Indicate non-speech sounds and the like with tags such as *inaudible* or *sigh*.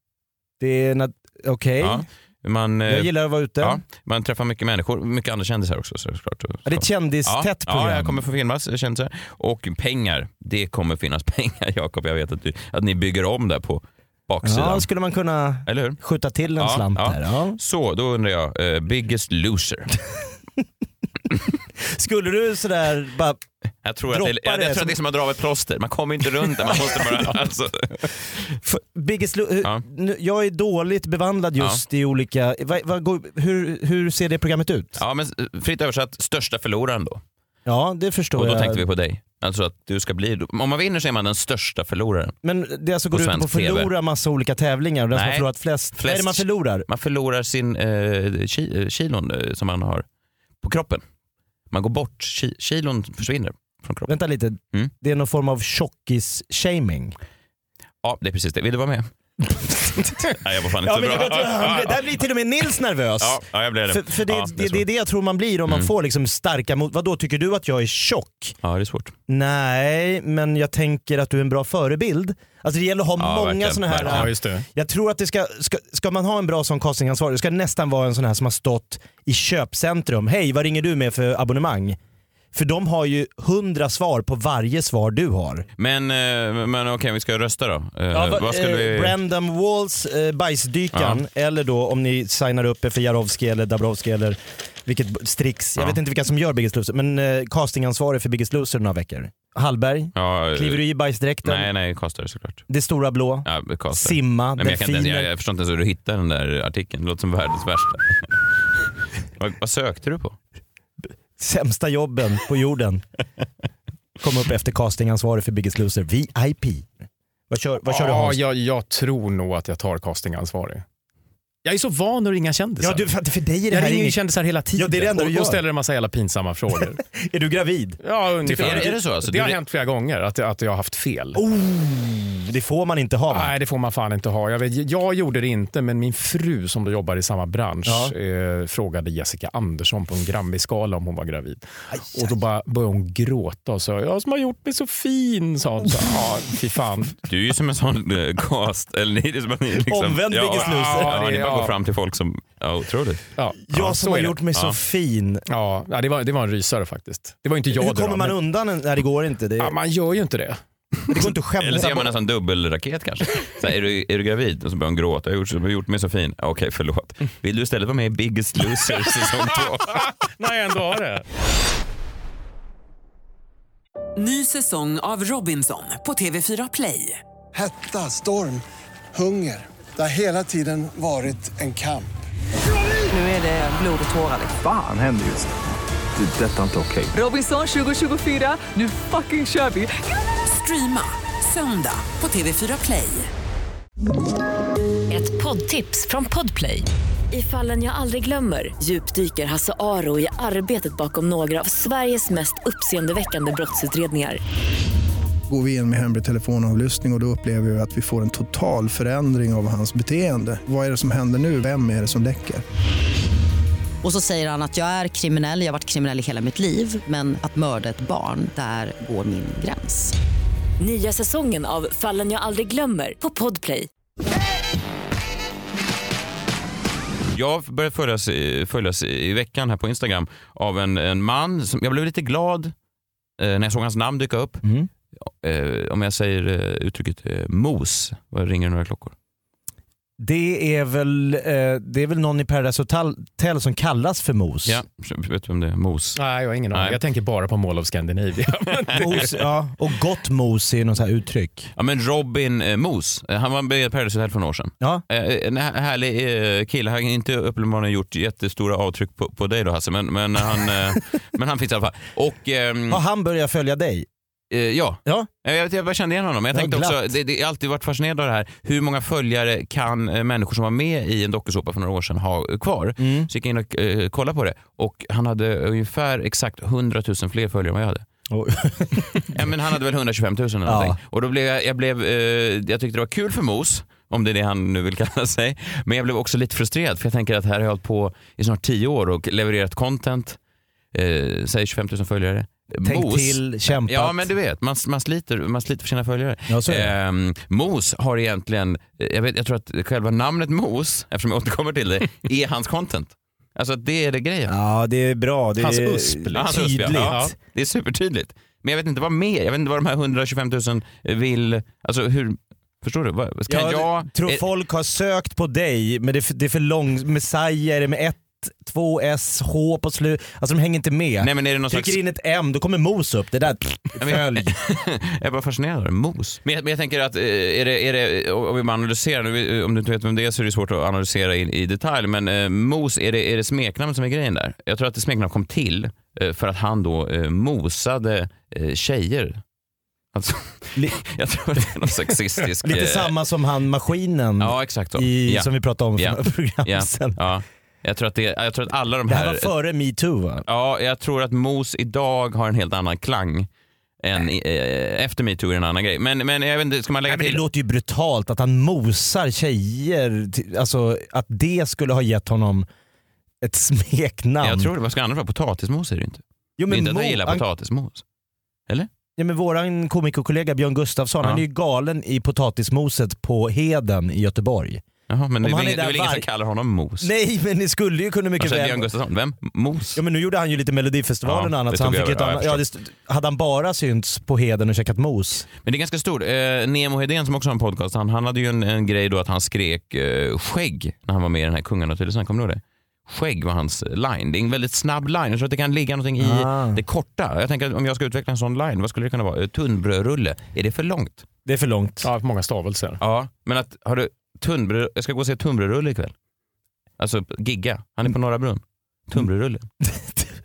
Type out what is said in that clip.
Det är... nat- Okej. Ja. Man, eh, Jag gillar att vara ute. ja, man träffar mycket människor, mycket andra kändisar också så såklart. Ja, det är ett kändistätt ja, program. Ja, jag kommer få filmas kändisar. Och pengar, det kommer finnas *laughs* pengar Jakob. Jag vet att, du, att ni bygger om där på baksidan. ja, skulle man kunna Eller hur? skjuta till en Ja, slant ja. där. Ja. Så, då undrar jag, eh, biggest loser. Skulle du sådär bara... Jag tror, att det, jag, Droppar jag det tror att som- det är som att dra av ett plåster, man kommer inte runt det. Man *laughs* måste bara, alltså, F- Biggest Lo- eh, Ja. nu- Jag är dåligt bevandlad just i olika... Vad, vad, går- hur, hur ser det programmet ut? Ja, ja, men fritt översatt, största förloraren då. det förstår Och då jag. tänkte vi på dig. Alltså att du ska bli, om man vinner så är man den största förloraren. Men det alltså går på ut på att svensk TV. förlora massa olika tävlingar och den som Nej. har förlorat flest... Vad är det Flest- man förlorar? Man förlorar sin eh, ki, eh, kilon eh, som man har på kroppen. Man går bort, ki, kilon försvinner från kroppen. Vänta lite. Mm. Det är någon form av tjockis-shaming. Ja, det är precis det. Vill *laughs* du vara med? Nej, jag var fan inte Ja, så men bra. jag tror, han, Ja, blir- *laughs* där blir till och med Nils nervös. ja, ja, jag blev det. För, för det, ja, det, är Mm. det är svårt. det jag tror man blir om man får liksom starka mot... Vadå, tycker du att jag är tjock? ja, det är svårt. Nej, men jag tänker att du är en bra förebild. Alltså det gäller att ha Ja, många verkligen, sådana här... verkligen. Ja, just det. Jag tror att det ska, ska, ska man ha en bra sån castingansvarig, det ska nästan vara en sån här som har stått i köpcentrum. Hej, vad ringer du med för abonnemang? För de har ju hundra svar på varje svar du har. Men, eh, men okej, vi ska rösta då. Eh, va- vad skulle eh, vi... Brandon Walls eh, Bajsdykan, eller då om ni signar upp er för Jarowski eller Dabrowski eller vilket b- Strix. Jag Ja. vet inte vilka som gör Biggest Loser, men eh, castingansvarig för Biggest Loser några veckor. Hallberg, Ja, eh, kliver du i bajsdräkten? Nej, nej, kastare såklart. Det stora blå? Ja, kastare. Simma, Nej, men jag, kan inte, delfiner. ens- jag, jag förstår inte ens hur du hittade den där artikeln. Det låter som världens värsta. *laughs* vad, vad sökte du på? sämsta jobben på *laughs* jorden. Kom upp efter castingansvarig för Biggest Loser, VIP. Vad kör, vad kör du ja, Hans? jag, jag tror nog att jag tar castingansvarig. Jag är så van att ringa kändisar. Ja, du, för, för dig är det jag här ringer ju inget... kändisar hela tiden Ja, det är det enda du och, gör. och ställer en massa jävla *laughs* pinsamma frågor. Är du gravid? ja, Är ungefär. det- är det så, alltså? det har Du- Oh. hänt flera gånger att, att jag har haft fel. Det får man inte ha va? Nej, det får man fan inte ha. Jag, vet, jag gjorde det inte, men min fru som då jobbar i samma bransch Ja. eh, frågade Jessica Andersson på en Grammy-skala om hon var gravid. och då bara började hon gråta och sa jag som har gjort mig så fin, sa hon. Så, ja, fy fan. Du är ju som en sån eh, cast... Eller ni är det som att ni liksom... Omvänd Biggest Loser. Ja, ja, ni bara Ja. går fram till folk som... Ja, otroligt. Ja, Jag ja, som så har är det. gjort mig så Ja. fin. Ja, ja, det var, det var en rysare faktiskt. Det var ju inte jag Hur det kommer då, man men- undan? en- Nej det går inte. Det, Ja, man gör ju inte det. det går inte att Eller så skämta gör man en bort. sån dubbelraket kanske. Så här, är, du, är du gravid? Och så börjar hon gråta. Jag har gjort, jag har gjort mig så fin. Ja, Okej, förlåt. Vill du istället vara med i Biggest Loser säsong två? Nej, ändå har det. Ny säsong av Robinson på TV4 Play. Hetta, storm, hunger. Det har hela tiden varit en kamp. Nu är det blod och tårar. Fan händer just det. Det är detta inte okej. Robinson 2024, nu fucking kör vi! Streama söndag på TV4 Play. Ett poddtips från Podplay. I fallen jag aldrig glömmer djupdyker Hasse Aro i arbetet bakom några av Sveriges mest uppseendeväckande brottsutredningar. Går vi in med hemlig telefonavlyssning och, och då upplever vi att vi får en total förändring av hans beteende. Vad är det som händer nu? Vem är det som läcker? Och så säger han att jag är kriminell, jag har varit kriminell i hela mitt liv men att mörda ett barn, där går min gräns. Nya säsongen av Fallen jag aldrig glömmer på Podplay. Jag började följas, i- följas i veckan här på Instagram av en, en man. Som, jag blev lite glad eh, när jag såg hans namn dyka upp. Mm. Eh, om jag säger eh, uttrycket eh, mos, vad ringer det några klockor? Det är väl, eh, det är väl någon i Paradise Hotel Hotel som kallas för Mos? Ja, vet du om det är? Mos. Nej, jag har ingen aning. Nej. Jag tänker bara på Mall *laughs* of Scandinavia. *laughs* Mos, ja. Och gott mos är något så här uttryck. Ja, men Robin eh, Mos, Eh, han var med i Paradise Hotel för några år sedan. Ja. Eh, En här- härlig eh, kille. Han har inte uppenbarligen gjort jättestora avtryck på, på dig då Hasse, men, men, *laughs* han, eh, men han finns i alla fall. Och, ehm, Har han börjat följa dig? eh, ja. Ah. Ja. Eh, Jag, vet- jag bara kände igen honom. Men Jag Ja, tänkte också, glatt. det, det jag har alltid varit fascinerad av det här. Hur många följare kan eh, människor som var med i en dokusåpa för några år sedan ha eh, kvar? Så gick jag in och eh, kollade på det och han hade ungefär exakt 100 000 fler följare än vad jag hade. Oj. *laughs* Ja, men han hade väl 125 000 eller Ja. någonting. Och då blev jag, jag, blev, eh, jag tyckte det var kul för Mos, om det är det han nu vill *laughs* kalla sig. Men jag blev också lite frustrerad för jag tänker att här har jag hållit på i snart 10 år och levererat content. Eh, säg 25 000 följare. Tänk Mos. till, kämpat. Ja men du vet, man, man, sliter, man sliter för sina följare. Ja, så är det. Ehm, Mos har egentligen, eh, jag, vet, jag tror att själva namnet Mos, eftersom jag återkommer *laughs* till det, är hans content. Alltså att det är det grejen. Ja, det är bra. Det Hans är USP, Ja, hans tydligt. röst, ja. Ja, det är supertydligt. Men jag vet inte vad mer, jag vet inte vad de här 125 000 vill, alltså hur, förstår du? Vad- Ska Jag jag... tror eh, folk har sökt på dig, men det är för, det är för långt. Messiah är det med ett, två S, H på slut. Alltså de hänger inte med. eh, Nej men är det någon slags... Trycker in ett M, då kommer mos upp. Det där, men- följ. *laughs* Jag är bara fascinerad av det, mos. Men jag, men jag tänker att, eh, är det, är det, om vi bara analyserar, nu, eh, om du inte vet vem det är så är det svårt att analysera i, i detalj, men eh, mos, är det, är det smeknamnet som är grejen där? Jag tror att det smeknamnet kom till eh, för att han då eh, mosade eh, tjejer. Alltså, Li- *laughs* jag tror att det är någon sexistisk... Lite eh, samma som han maskinen Ja, exakt så. i, ja. som vi pratade om för Ja. några program Ja, sedan. ja. Jag, tror att det, jag tror att alla de Det här... här var före metoo va? Ja, jag tror att mos idag har en helt annan klang. Än, i- eh, efter metoo är det en annan grej. Men, men jag vet inte, ska man lägga Nej, men det till? låter ju brutalt att han mosar tjejer. till- Alltså att det skulle ha gett honom ett smeknamn. jag tror det. Vad ska det annars vara? Potatismos är det ju inte. jo, det är inte att jag mo- gillar han- potatismos. Ja, men våran komikerkollega Björn Gustafsson, Ja. han är ju galen i potatismoset på Heden i Göteborg. Jaha, men det är, han väl är ingen- det där är väl ingen som varje- kallar honom mos? Nej men ni skulle ju kunna mycket Alltså, väl... Björn Gustafsson, vem? Mos? Ja men nu gjorde han ju lite Melodifestivalen Ja, och det annat så han tog fick ett över. Ja, annat... jag Ja, det st- hade han bara synts på Heden och käkat mos? Men det är ganska stort. Eh, Nemo Hedén som också har en podcast, han, han hade ju en, en grej då att han skrek eh, skägg när han var med i den här Kungarna och Tylösand. Kommer du ihåg det? Skägg var hans line. Det är en väldigt snabb line. Jag tror att det kan ligga någonting i Ah. det korta. Jag tänker att om jag ska utveckla en sån line, vad skulle det kunna vara? Eh, Tunnbrödrulle. Är det för långt? Det är för långt. ja, för många stavelser. Ja. Men att, har du tunnbröd... Jag ska gå och se tunnbrödrulle ikväll. Alltså gigga. Han är på Norra Brunn. Tunnbrödrulle.